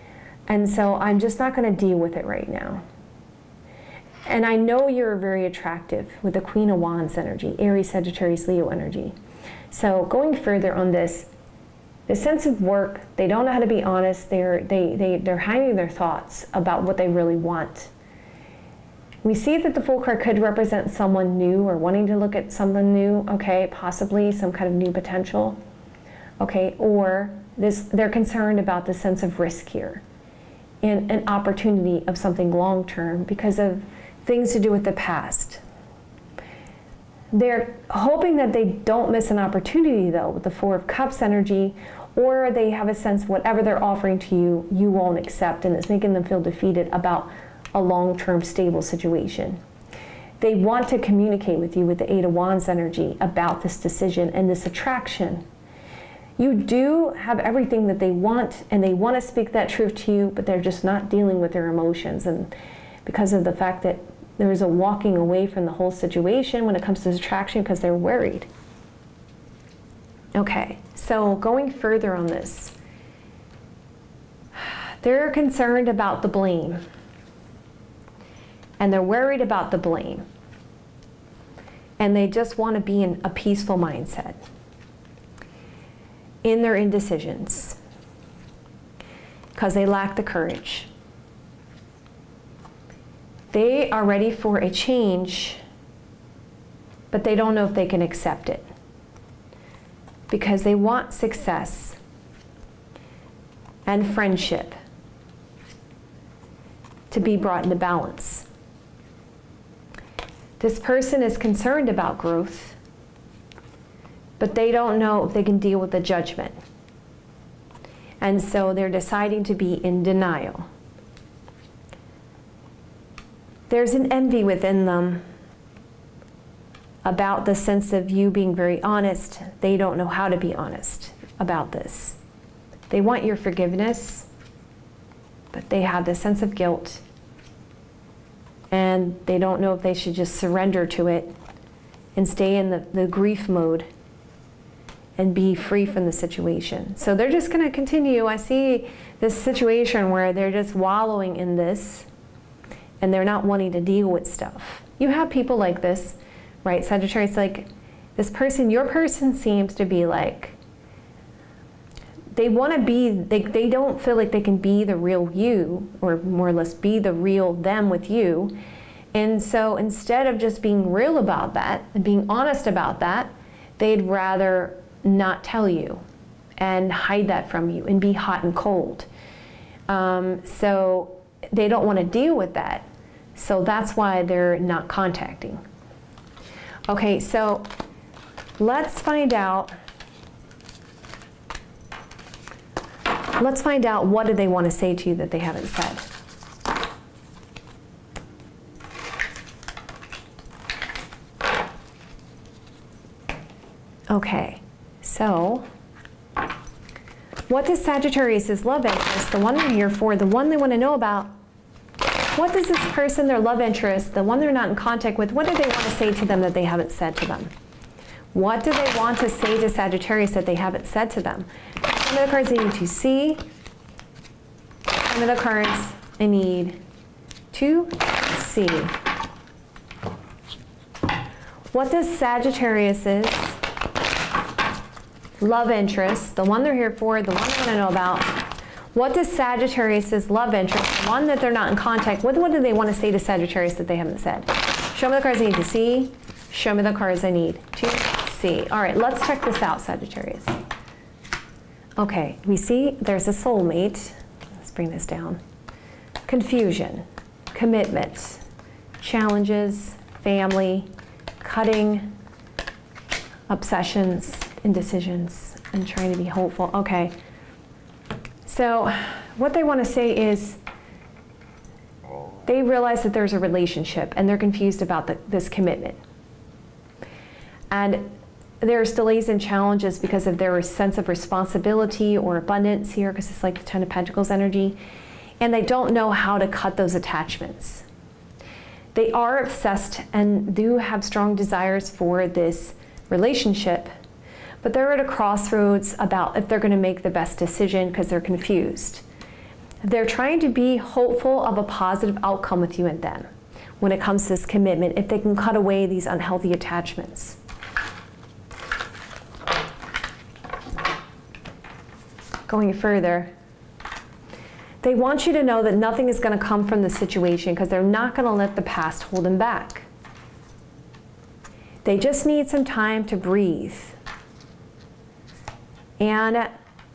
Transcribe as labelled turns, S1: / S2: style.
S1: And so I'm just not going to deal with it right now. And I know you're very attractive with the Queen of Wands energy, Aries, Sagittarius, Leo energy. So going further on this, the sense of work, they don't know how to be honest. They're, they, they, they're hiding their thoughts about what they really want. We see that the Fool card could represent someone new or wanting to look at someone new, okay, possibly some kind of new potential, okay, or this, they're concerned about the sense of risk here and an opportunity of something long term because of things to do with the past. They're hoping that they don't miss an opportunity though with the Four of Cups energy, or they have a sense whatever they're offering to you, you won't accept, and it's making them feel defeated about a long term stable situation. They want to communicate with you with the Eight of Wands energy about this decision and this attraction. You do have everything that they want, and they want to speak that truth to you, but they're just not dealing with their emotions. And because of the fact that there is a walking away from the whole situation when it comes to attraction because they're worried. Okay, so going further on this, they're concerned about the blame and they're worried about the blame. And they just want to be in a peaceful mindset in their indecisions because they lack the courage. They are ready for a change, but they don't know if they can accept it because they want success and friendship to be brought into balance. This person is concerned about growth, but they don't know if they can deal with the judgment. And so they're deciding to be in denial. There's an envy within them about the sense of you being very honest. They don't know how to be honest about this. They want your forgiveness, but they have this sense of guilt and they don't know if they should just surrender to it and stay in the, the grief mode and be free from the situation. So they're just going to continue. I see this situation where they're just wallowing in this and they're not wanting to deal with stuff. You have people like this, right? Sagittarius, like this person, your person seems to be like, they want to be, they, they don't feel like they can be the real you, or more or less be the real them with you. And so instead of just being real about that and being honest about that, they'd rather not tell you and hide that from you and be hot and cold. Um, so they don't want to deal with that. So that's why they're not contacting. Okay, so let's find out Let's find out what do they want to say to you that they haven't said. Okay, so what does Sagittarius' love interest, the one they're here for, the one they want to know about, what does this person, their love interest, the one they're not in contact with, what do they want to say to them that they haven't said to them? What do they want to say to Sagittarius that they haven't said to them? Some of the cards I need to see. Some of the cards I need to see. What does Sagittarius's love interest, the one they're here for, the one they want to know about, what does Sagittarius's love interest, one that they're not in contact with, what do they want to say to Sagittarius that they haven't said? Show me the cards I need to see. Show me the cards I need to see. All right, let's check this out, Sagittarius. Okay, we see there's a soulmate. Let's bring this down. Confusion, commitment, challenges, family, cutting, obsessions, indecisions, and trying to be hopeful. Okay, so what they want to say is they realize that there's a relationship and they're confused about the, this commitment. And there's delays and challenges because of their sense of responsibility or abundance here, because it's like the Ten of Pentacles energy, and they don't know how to cut those attachments. They are obsessed and do have strong desires for this relationship, but they're at a crossroads about if they're going to make the best decision because they're confused. They're trying to be hopeful of a positive outcome with you and them when it comes to this commitment, if they can cut away these unhealthy attachments. Going further, they want you to know that nothing is going to come from the situation because they're not going to let the past hold them back. They just need some time to breathe. And